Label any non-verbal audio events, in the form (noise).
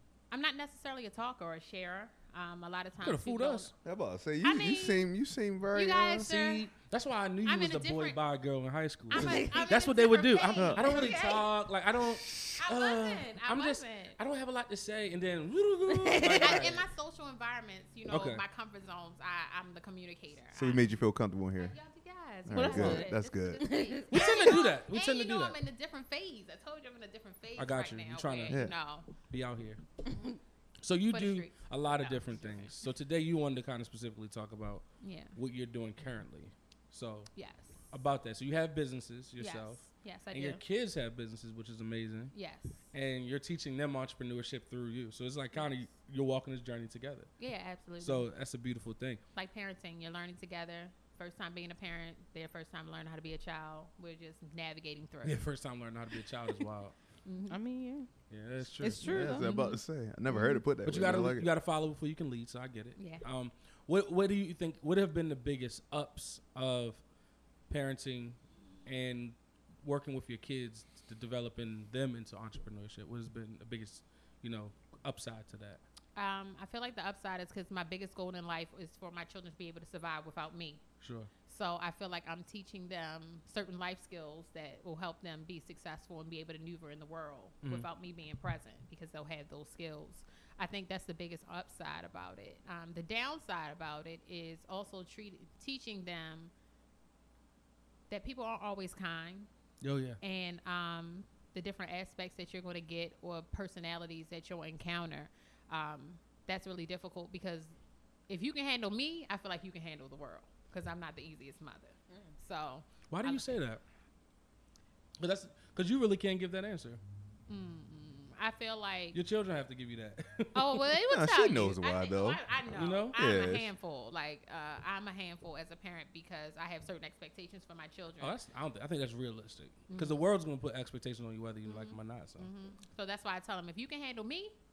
I'm not necessarily a talker or a sharer. Um, a lot of times Could have people fooled don't- us. I'm about to say you, I you mean, seem you seem very You guys, uh, sir. That's why I knew you I'm was in a the boy different- by girl in high school. (laughs) I'm a- 'Cause I'm in that's a what they would do. different I'm, I don't really phase, okay? talk. Like I don't. I uh, wasn't. I I'm wasn't. just. I don't have a lot to say, and then. (laughs) I, like, in my social environments, you know, Okay. my comfort zones, I, I'm the communicator. So we I- made you feel comfortable in I- here. y'all the guys. All we right, got good. it. That's This is good. (laughs) phase. we tend to do that. We And tend to you know do that. I'm in a different phase. I told you I'm in a different phase. I got right you. Now, You tryna- where, Yeah. No. (laughs) Be out (laughs) here. So you For the do streets. a lot of No, different excuse me. things. So today you wanted to kind of specifically talk about Yeah. what you're doing currently. So Yes. about that. So you have businesses yourself, Yes, yes I and do. your kids have businesses, which is amazing. Yes. And you're teaching them entrepreneurship through you. So it's like kind of you're walking this journey together. Yeah, absolutely. So that's a beautiful thing. like parenting, you're learning together. First time being a parent, their first time learning how to be a child. We're just navigating through. Yeah, (laughs) first time learning how to be a child is wild. I mean, Yeah, that's true. yeah, it's Yeah, true. that's what though. I'm about to say. I never heard it put that. But you way. I gotta like you it. gotta follow before you can lead. So I get it. Yeah. Um, what what do you think? What have been the biggest ups of parenting and working with your kids to developing them into entrepreneurship? What has been the biggest you know upside to that? Um, I feel like the upside is because my biggest goal in life is for my children to be able to survive without me. Sure. So I feel like I'm teaching them certain life skills that will help them be successful and be able to maneuver in the world Mhm. without me being present because they'll have those skills. I think that's the biggest upside about it. Um, the downside about it is also treat, teaching them that people aren't always kind Oh yeah. and um, the different aspects that you're going to get or personalities that you'll encounter. Um, that's really difficult because if you can handle me, I feel like you can handle the world because I'm not the easiest mother. So, Why do I- you say that? But that's because you really can't give that answer. mm, I feel like Your children have to give you (laughs) that. oh well, (laughs) it would Nah, she tell knows you. why, I, think- though. I, I know. You know? I'm a Yes. handful. Like uh, I'm a handful as a parent because I have certain expectations for my children. oh, that's, I don't. Think, I think that's realistic because Mm-hmm. the world's gonna put expectations on you whether you like them or not. So Mhm. So that's why I tell them if you can handle me,